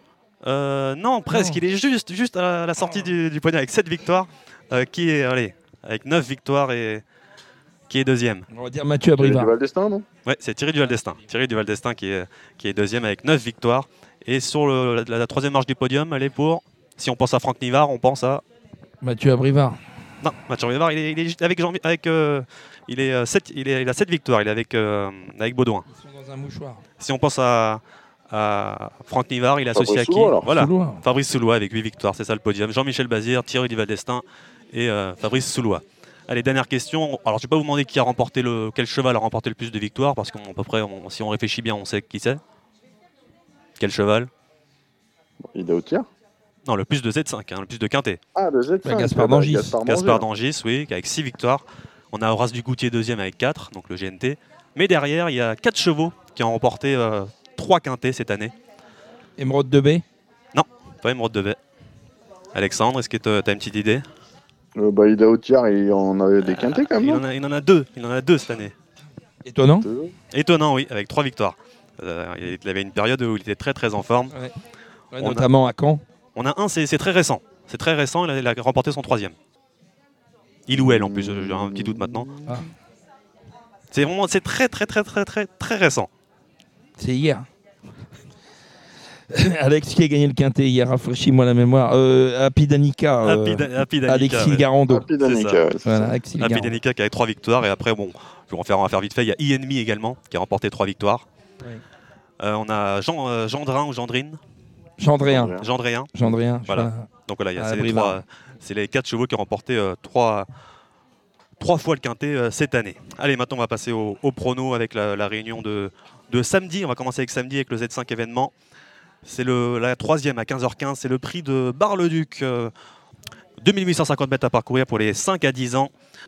Euh, non, presque. Non. Il est juste, juste à la sortie du, du podium avec 7 victoires. euh, qui est, allez, avec 9 victoires et qui est deuxième. On va dire Mathieu Thierry Abrivard. Duval d'Estaing, non? Ouais, c'est Thierry Duval-Destin. Thierry Duval-Destin qui est, qui est deuxième avec 9 victoires. Et sur le- la, la troisième marche du podium, elle est pour. Si on pense à Franck Nivard, on pense à. Mathieu Abrivard. Non, Mathieu Rivard, il est, il est juste avec Jean. Avec, euh, il, est, euh, sept- il, est, il a 7 victoires. Il est avec, euh, avec Baudouin. Un mouchoir. Si on pense à, à Franck Nivard, il est associé Fabrice à qui Soulois. Voilà, Soulois. Fabrice Soulois avec 8 victoires, c'est ça le podium. Jean-Michel Bazir, Thierry Duval d'Estaing et euh, Fabrice Soulois. Allez, dernière question. Alors, je ne vais pas vous demander qui a remporté le, quel cheval a remporté le plus de victoires, parce qu'à peu près, on- si on réfléchit bien, on sait qui c'est. Quel cheval? Il est au tiers. Non, le plus de Z5, hein, le plus de quintet. Ah, le Z5. Bah, Gaspard Dangis. Gaspard Gaspard Dangis. Dangis, oui, avec 6 victoires. On a Horace Dugoutier deuxième avec 4, donc le GNT. Mais derrière, il y a 4 chevaux qui ont remporté 3 quintets cette année. Émeraude de Bay. Pas Émeraude de Baie. Alexandre, est-ce que tu as une petite idée? Euh, bah, il est au tiers et il en avait des quintés quand il même. en, a, il en a deux. Il en a deux cette année. Étonnant. non Étonnant, oui, avec trois victoires. Euh, il avait une période où il était très très en forme. Ouais, a- notamment à Caen. On a un, c'est c'est très récent. C'est très récent, il a, il a remporté son troisième. Il ou elle en plus, j'ai un petit doute maintenant. Ah. C'est vraiment, c'est très très très très très très récent. C'est hier. Alex qui a gagné le quintet hier, rafraîchis-moi la mémoire. Euh, Happy Danica. euh, Happy Da- Happy Danica, Alexis ouais. Garando. Happy Danica, ouais, Voilà. Alexis Happy Garando. Danica qui avait trois victoires et après bon, je vais en faire, on va faire vite fait. Il y a Enemy également qui a remporté trois victoires. Ouais. Euh, on a Jean, euh, Gendrin ou Gendrine, Gendréen. Gendréen. Gendréen. Voilà. Donc voilà, a Ah, c'est les quatre chevaux qui ont remporté euh, trois, trois fois le quintet euh, cette année. Allez, maintenant on va passer au, au prono avec la, la réunion de, de samedi. On va commencer avec samedi avec le Z5 événement. C'est la troisième à 15h15. C'est le prix de Bar-le-Duc. euh, 2850 mètres à parcourir pour les 5 à 10 ans.